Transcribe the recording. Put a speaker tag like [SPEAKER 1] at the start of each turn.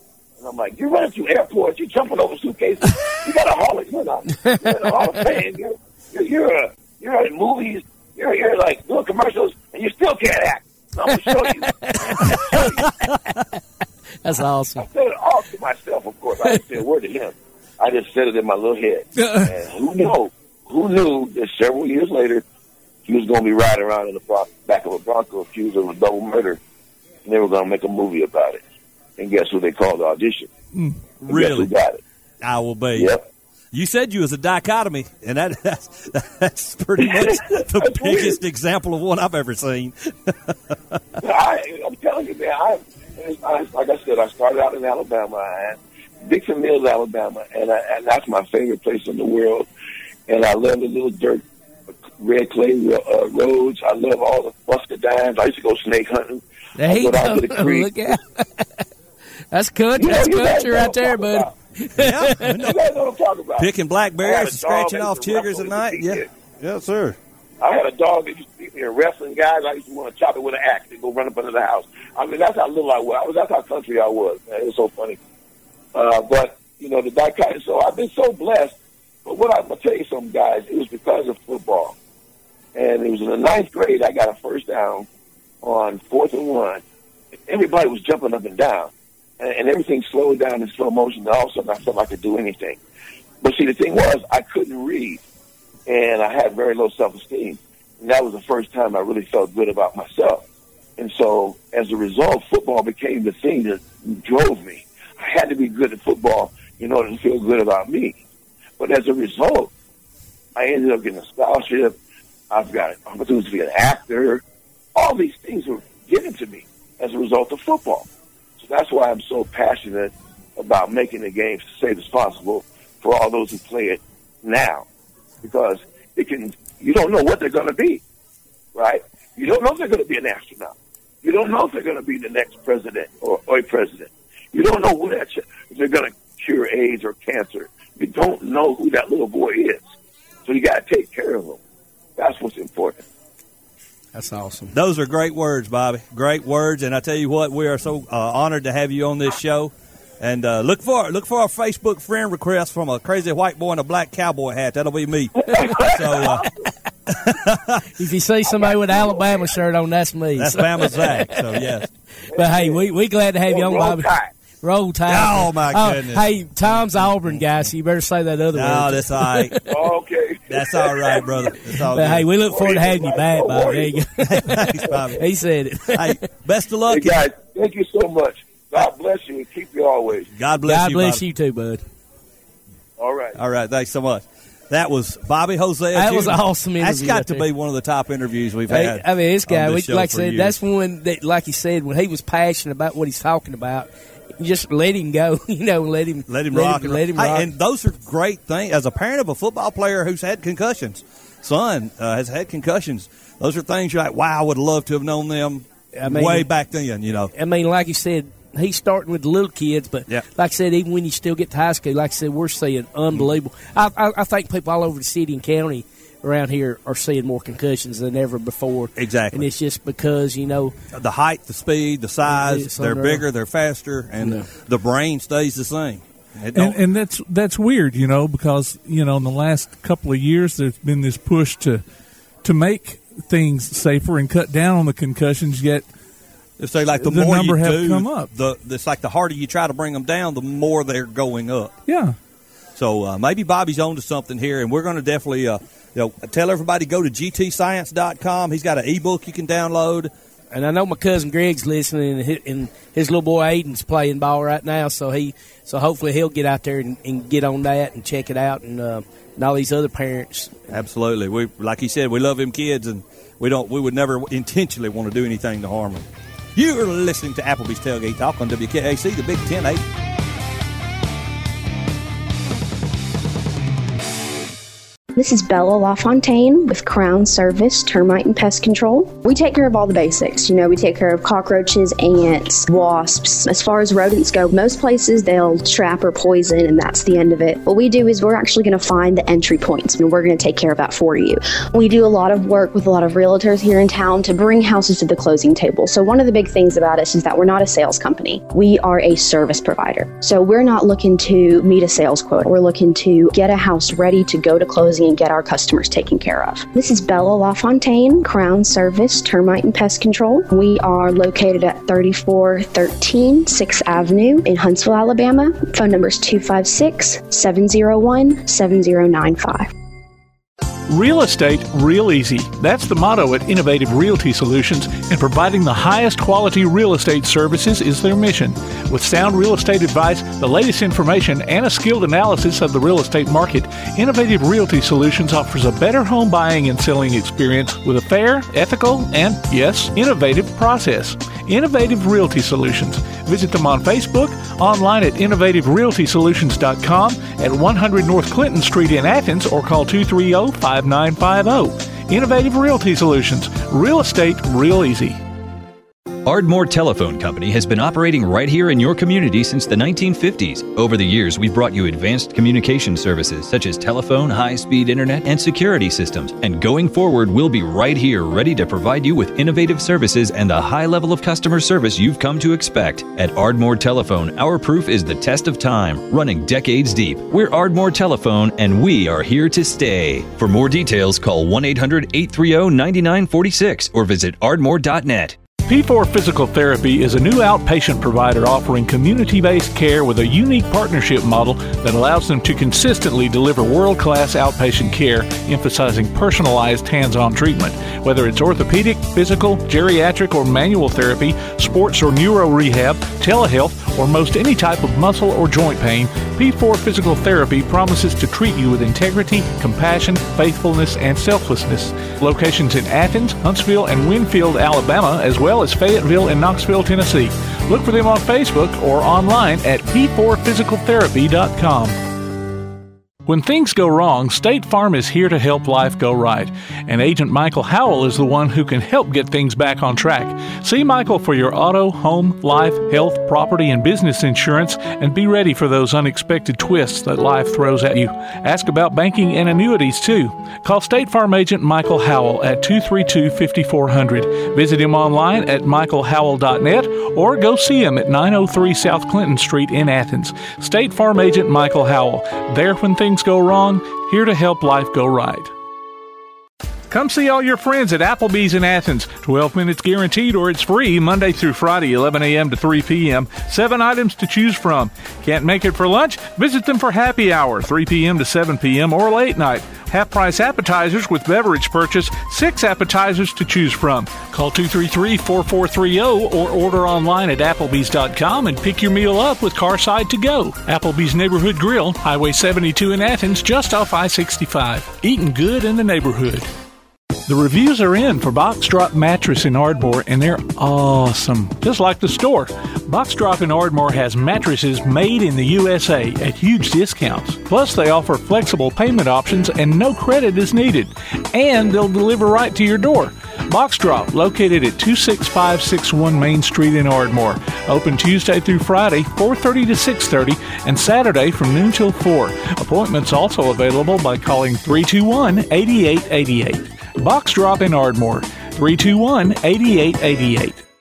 [SPEAKER 1] And I'm like, you're running through airports, you're jumping over suitcases. You got a Hall of, you're not, you're a Hall of Fame. You're, you're, you're, a, you're in movies. You're, you're like doing commercials, and you still can't act. So I'm gonna show you.
[SPEAKER 2] That's awesome.
[SPEAKER 1] I said it all to myself, of course. I didn't say a word to him. I just said it in my little head. and who knew? Who knew that several years later he was going to be riding around in the back of a Bronco accused of a double murder, and they were going to make a movie about it. And guess who they called the audition?
[SPEAKER 3] Mm,
[SPEAKER 1] And Guess who got it?
[SPEAKER 3] I will be.
[SPEAKER 1] Yep.
[SPEAKER 4] You said you was a dichotomy, and that, that's, that's pretty much the biggest example of one I've ever seen.
[SPEAKER 1] I, I'm telling you, man. I, I, like I said, I started out in Alabama, and Dixon Mills, Alabama, and, I, and that's my favorite place in the world. And I love the little dirt, red clay uh, roads. I love all the muscadines. I used to go snake hunting.
[SPEAKER 2] There
[SPEAKER 1] I
[SPEAKER 2] you
[SPEAKER 1] go down to the creek.
[SPEAKER 2] Look out. That's country.
[SPEAKER 1] You know,
[SPEAKER 2] That's country right there,
[SPEAKER 1] I'm
[SPEAKER 2] buddy.
[SPEAKER 1] talking Yeah, you guys know what I'm talking about.
[SPEAKER 4] Picking blackberries and scratching off
[SPEAKER 1] used to
[SPEAKER 4] chiggers at night.
[SPEAKER 1] as a
[SPEAKER 4] Yeah, sir.
[SPEAKER 1] I had a dog that used to beat me in wrestling guys. I used to want to chop it with an axe and go run up under the house. I mean, that's how little I was. I was that's how country I was. Man. It was so funny. Uh, but you know, the dichotomy. So I've been so blessed. But what I'm gonna tell you, some guys, it was because of football. And it was in the ninth grade. I got a first down on fourth and one. Everybody was jumping up and down, and, everything slowed down in slow motion. And all of a sudden, I felt like I could do anything. But see, the thing was, I couldn't read, and I had very low self-esteem. And that was the first time I really felt good about myself. And so, as a result, football became the thing that drove me. I had to be good at football in order to feel good about me. But as a result, I ended up getting a scholarship. I've got an opportunity to be an actor. All these things were given to me as a result of football. So that's why I'm so passionate about making the game as safe as possible for all those who play it now. Because it can, you don't know what they're going to be, right? You don't know if they're going to be an astronaut. You don't know if they're going to be the next president or, or a president. You don't know who that, if they're going to cure AIDS or cancer. You don't know who that little boy is. So you got to take care of them. That's what's important.
[SPEAKER 2] That's awesome.
[SPEAKER 4] Those are great words, Bobby. Great words, and I tell you what, we are so uh, honored to have you on this show. And uh, look for look for our Facebook friend request from a crazy white boy in a black cowboy hat. That'll be me. so uh,
[SPEAKER 2] If you see somebody with an Alabama shirt on, that's me.
[SPEAKER 4] that's Bama Zach. So yes,
[SPEAKER 2] But hey, we we glad to have you on, Bobby.
[SPEAKER 1] Tide.
[SPEAKER 2] Roll Tide.
[SPEAKER 4] Oh, my goodness.
[SPEAKER 2] hey, Tom's Auburn guy, so you better say that other
[SPEAKER 4] no,
[SPEAKER 2] word.
[SPEAKER 4] that's all right.
[SPEAKER 1] Okay.
[SPEAKER 4] That's all right, brother. That's all
[SPEAKER 2] But
[SPEAKER 4] good.
[SPEAKER 2] hey, we look forward to having you back, Bobby. There you go.
[SPEAKER 4] Thanks, Bobby.
[SPEAKER 2] he said it.
[SPEAKER 4] Hey, best of luck.
[SPEAKER 1] Hey, guys, thank you so much. God bless you and keep you always.
[SPEAKER 4] God bless
[SPEAKER 2] God
[SPEAKER 4] you.
[SPEAKER 2] bless
[SPEAKER 4] Bobby.
[SPEAKER 2] you too, bud.
[SPEAKER 1] All right.
[SPEAKER 4] All right, thanks so much. That was Bobby Hosea.
[SPEAKER 2] That was
[SPEAKER 4] Jr.
[SPEAKER 2] an awesome
[SPEAKER 4] That's got to be one of the top interviews we've
[SPEAKER 2] Hey,
[SPEAKER 4] had.
[SPEAKER 2] I mean, this guy,
[SPEAKER 4] on
[SPEAKER 2] we,
[SPEAKER 4] show
[SPEAKER 2] like I said,
[SPEAKER 4] years.
[SPEAKER 2] that's one that, like he said, when he was passionate about what he's talking about, you just let him go. You know, let him
[SPEAKER 4] Let him rock.
[SPEAKER 2] Him, let him
[SPEAKER 4] Hey,
[SPEAKER 2] rock.
[SPEAKER 4] and those are great things. As a parent of a football player who's had concussions, son uh, has had concussions. Those are things you're like, wow, I would love to have known them
[SPEAKER 2] I mean-
[SPEAKER 4] way back then. You know,
[SPEAKER 2] I mean, like you said, he's starting with the little kids, but
[SPEAKER 4] Yeah.
[SPEAKER 2] like I said, even when you still get to high school, like I said, we're seeing unbelievable. I, I, I think people all over the city and county around here are seeing more concussions than ever before.
[SPEAKER 4] Exactly.
[SPEAKER 2] and it's just because you know
[SPEAKER 4] the height, the speed, the size, they're bigger, they're faster, and
[SPEAKER 2] Yeah.
[SPEAKER 4] the brain stays the same.
[SPEAKER 5] And, and that's that's weird, you know, because you know in the last couple of years there's been this push to to make things safer and cut down on the concussions. Yet
[SPEAKER 4] It's like, like the,
[SPEAKER 5] the
[SPEAKER 4] more
[SPEAKER 5] number
[SPEAKER 4] you
[SPEAKER 5] have
[SPEAKER 4] do,
[SPEAKER 5] come up.
[SPEAKER 4] The it's like the harder you try to bring them down, the more they're going up.
[SPEAKER 5] yeah,
[SPEAKER 4] So uh, maybe Bobby's on to something here, and we're going to definitely uh, you know tell everybody go to gtscience.com. He's got an ebook you can download.
[SPEAKER 2] And I know my cousin Greg's listening, and his, little boy Aiden's playing ball right now. So he, so hopefully he'll get out there and, and get on that and check it out, and, uh, and all these other parents.
[SPEAKER 4] Absolutely, we like he said, we love him kids, and we don't we would never intentionally want to do anything to harm them. You are listening to Applebee's Tailgate Talk on WKAC, the Big Ten Eight.
[SPEAKER 6] This is Bella LaFontaine with Crown Service Termite and Pest Control. We take care of all the basics. You know, we take care of cockroaches, ants, wasps. As far as rodents go, most places they'll trap or poison, and that's the end of it. What we do is we're actually going to find the entry points, and we're going to take care of that for you. We do a lot of work with a lot of realtors here in town to bring houses to the closing table. So, one of the big things about us is that we're not a sales company, we are a service provider. So, we're not looking to meet a sales quota, we're looking to get a house ready to go to closing and get our customers taken care of. This is Bella LaFontaine, Crown Service Termite and Pest Control. We are located at 3413 6th Avenue in Huntsville, Alabama. Phone number is 256 701 7095.
[SPEAKER 5] Real estate real easy. That's the motto at Innovative Realty Solutions, and providing the highest quality real estate services is their mission. With sound real estate advice, the latest information, and a skilled analysis of the real estate market, Innovative Realty Solutions offers a better home buying and selling experience with a fair, ethical, and yes, innovative process. Innovative Realty Solutions. Visit them on Facebook, online at innovativerealtysolutions.com at 100 North Clinton Street in Athens, or call 230 5950. Innovative Realty Solutions. Real estate real easy.
[SPEAKER 7] Ardmore Telephone Company has been operating right here in your community since the 1950s. Over the years, we've brought you advanced communication services such as telephone, high speed internet, and security systems. And going forward, we'll be right here ready to provide you with innovative services and the high level of customer service you've come to expect. At Ardmore Telephone, our proof is the test of time, running decades deep. We're Ardmore Telephone, and we are here to stay. For more details, call 1 800 830 9946 or visit ardmore.net.
[SPEAKER 5] P4 Physical Therapy is a new outpatient provider offering community based care with a unique partnership model that allows them to consistently deliver world class outpatient care, emphasizing personalized hands on treatment. Whether it's orthopedic, physical, geriatric, or manual therapy, sports or neuro rehab, telehealth, or most any type of muscle or joint pain, P4 Physical Therapy promises to treat you with integrity, compassion, faithfulness, and selflessness. Locations in Athens, Huntsville, and Winfield, Alabama, as well as Fayetteville and Knoxville, Tennessee. Look for them on Facebook or online at p4physicaltherapy.com. When things go wrong, State Farm is here to help life go right. And Agent Michael Howell is the one who can help get things back on track. See Michael for your auto, home, life, health, property, and business insurance and be ready for those unexpected twists that life throws at you. Ask about banking and annuities too. Call State Farm Agent Michael Howell at 232 5400. Visit him online at michaelhowell.net or go see him at 903 South Clinton Street in Athens. State Farm Agent Michael Howell. There when things go wrong, here to help life go right. Come see all your friends at Applebee's in Athens. 12 minutes guaranteed or it's free Monday through Friday, 11 a.m. to 3 p.m. Seven items to choose from. Can't make it for lunch? Visit them for happy hour, 3 p.m. to 7 p.m. or late night. Half price appetizers with beverage purchase, six appetizers to choose from. Call 233 4430 or order online at Applebee's.com and pick your meal up with Carside to go. Applebee's Neighborhood Grill, Highway 72 in Athens, just off I 65. Eating good in the neighborhood. The reviews are in for Box Drop Mattress in Ardmore, and they're awesome, just like the store. Box Drop in Ardmore has mattresses made in the USA at huge discounts. Plus, they offer flexible payment options and no credit is needed. And they'll deliver right to your door. Box Drop, located at 26561 Main Street in Ardmore. Open Tuesday through Friday, 4.30 to 6.30, and Saturday from noon till 4. Appointments also available by calling 321-8888. Box Drop in Ardmore, 321-8888.